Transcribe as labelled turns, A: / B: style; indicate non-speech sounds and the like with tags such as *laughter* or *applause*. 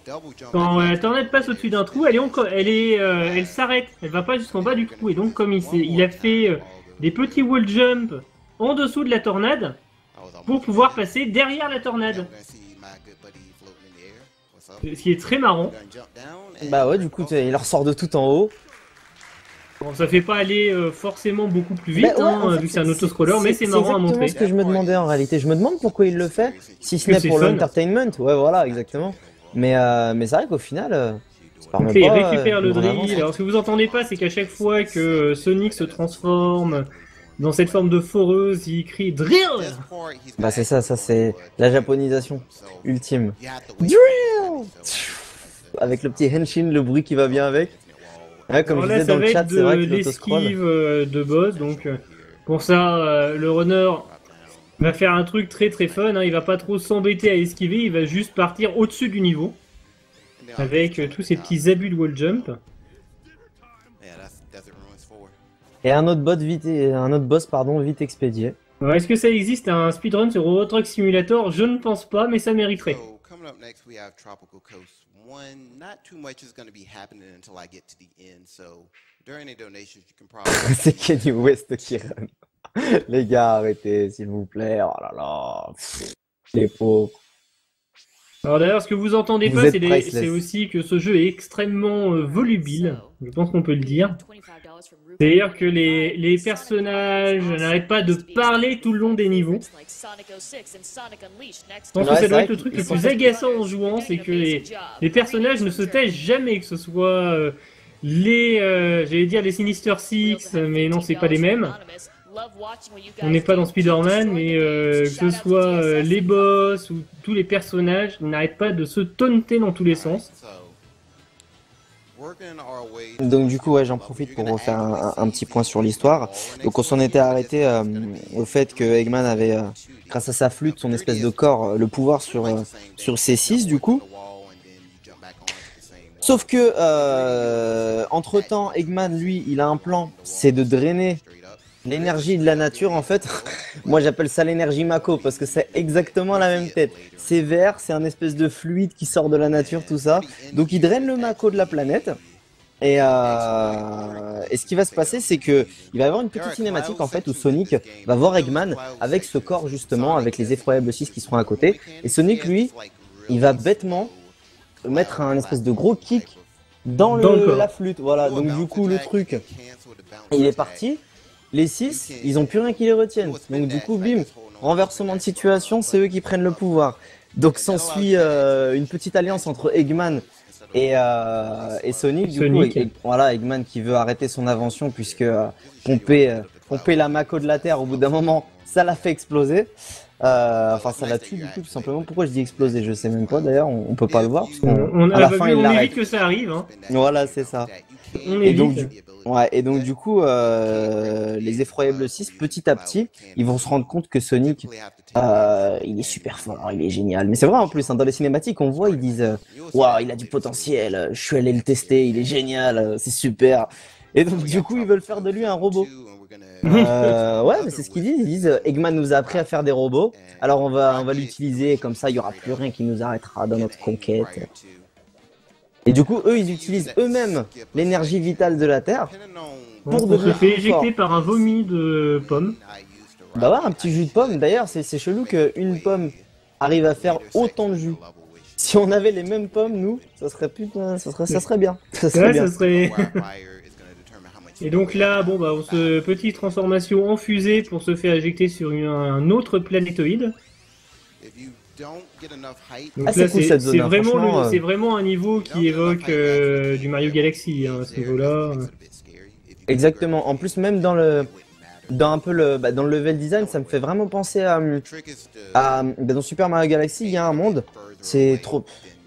A: quand la tornade passe au-dessus d'un trou, elle est, elle est, euh, elle s'arrête, elle va pas jusqu'en bas du trou. Et donc comme il, il a fait euh, des petits wall jump en dessous de la tornade pour pouvoir passer derrière la tornade. Ce qui est très marrant.
B: Bah ouais, du coup, il ressort de tout en haut.
A: Bon, ça fait pas aller euh, forcément beaucoup plus vite, bah hein, vu que c'est un autoscroller, mais c'est marrant à montrer.
B: C'est ce que je me demandais en réalité. Je me demande pourquoi il le fait, si ce n'est pour l'entertainment. Ouais, voilà, exactement. Mais, euh, mais c'est vrai qu'au final. Euh,
A: ok, il récupère le drill. Alors, ce que vous entendez pas, c'est qu'à chaque fois que Sonic se transforme dans cette forme de foreuse, il crie drill.
B: Bah, c'est ça, ça c'est la japonisation ultime. Drill Avec le petit henshin, le bruit qui va bien avec.
A: Ouais, comme Alors là, ça va être de l'esquive euh, de boss. Donc, euh, pour ça, euh, le runner va faire un truc très très fun. Hein. Il va pas trop s'embêter à esquiver. Il va juste partir au-dessus du niveau. Avec tous ces petits abus de wall jump.
B: Et un autre, bot vite, un autre boss pardon, vite expédié.
A: Est-ce que ça existe un speedrun sur Euro Truck Simulator? Je ne pense pas, mais ça mériterait. one, not too much is going to be happening until I get to the end. So during the donations, you can probably.
B: *laughs* C'est Kenny West qui. Les gars, arrêtez, s'il vous plaît. Oh là là. Pff, les pauvres.
A: Alors d'ailleurs, ce que vous entendez pas, c'est aussi que ce jeu est extrêmement euh, volubile. Je pense qu'on peut le dire. C'est-à-dire que les, les personnages n'arrêtent pas de parler tout le long des niveaux. Je pense que ça doit être le truc le plus agaçant en jouant, c'est que les, les, personnages ne se taisent jamais, que ce soit euh, les, euh, j'allais dire les Sinister Six, mais non, c'est pas les mêmes. On n'est pas dans Spider-Man, mais euh, que ce soit euh, les boss ou tous les personnages, ils n'arrêtent pas de se taunter dans tous les sens.
B: Donc du coup, ouais, j'en profite pour refaire un, petit point sur l'histoire. Donc on s'en était arrêté euh, au fait que Eggman avait, grâce à sa flûte, son espèce de corps, le pouvoir sur, sur C6 du coup. Sauf que, entre-temps, Eggman, lui, il a un plan, c'est de drainer L'énergie de la nature, en fait, *laughs* moi j'appelle ça l'énergie Mako parce que c'est exactement la même tête. C'est vert, c'est un espèce de fluide qui sort de la nature, tout ça. Donc il draine le Mako de la planète. Et, euh, et ce qui va se passer, c'est que il va y avoir une petite cinématique en fait où Sonic va voir Eggman avec ce corps justement, avec les effroyables 6 qui seront à côté. Et Sonic, lui, il va bêtement mettre un espèce de gros kick dans, le, la flûte. Voilà. Donc du coup, le truc, il est parti. Les 6, ils ont plus rien qui les retienne. Donc du coup, bim, renversement de situation, c'est eux qui prennent le pouvoir. Donc s'ensuit euh, une petite alliance entre Eggman et, euh, et Sonic. Du
A: Sonic.
B: coup, voilà, Eggman qui veut arrêter son invention puisque euh, pomper, euh, pomper la Mako de la Terre au bout d'un moment, ça l'a fait exploser. Euh, enfin, ça l'a tué du coup, tout simplement. Pourquoi je dis exploser? Je sais même pas d'ailleurs, on, on peut pas le voir. Parce
A: On, on,
B: à la fin, il
A: on que ça arrive. Hein.
B: Voilà, c'est ça.
A: On
B: Et donc, du, ouais, et donc du coup, euh, les effroyables 6, petit à petit, ils vont se rendre compte que Sonic, euh, il est super fort, il est génial. Mais c'est vrai en plus, hein, dans les cinématiques, on voit, ils disent, euh, waouh, il a du potentiel, je suis allé le tester, il est génial, c'est super. Et donc du coup, ils veulent faire de lui un robot. Euh, ouais, mais c'est ce qu'ils disent. Ils disent, Eggman nous a appris à faire des robots, alors on va, on va l'utiliser, comme ça, il y aura plus rien qui nous arrêtera dans notre conquête. Et du coup, eux, ils utilisent eux-mêmes l'énergie vitale de la Terre pour
A: on se fait éjecter par un vomi de pommes.
B: Bah ouais, un petit jus de pomme. D'ailleurs, c'est c'est chelou qu'une pomme arrive à faire autant de jus. Si on avait les mêmes pommes, nous, ça serait putain, ça serait, ça serait bien. Ça serait
A: Ouais,
B: bien.
A: ça serait. Et donc là, bon bah, on se petite transformation en fusée pour se faire éjecter sur une- un autre planétoïde. Donc
B: Ah, c'est cool, cette zone,
A: vraiment,
B: euh.
A: un niveau qui évoque euh, du Mario Galaxy hein, à ce niveau-là.
B: Exactement. En plus, même dans le, dans un peu le, bah, dans le level design, ça me fait vraiment penser à, à bah, dans Super Mario Galaxy, il y a un monde. C'est trop.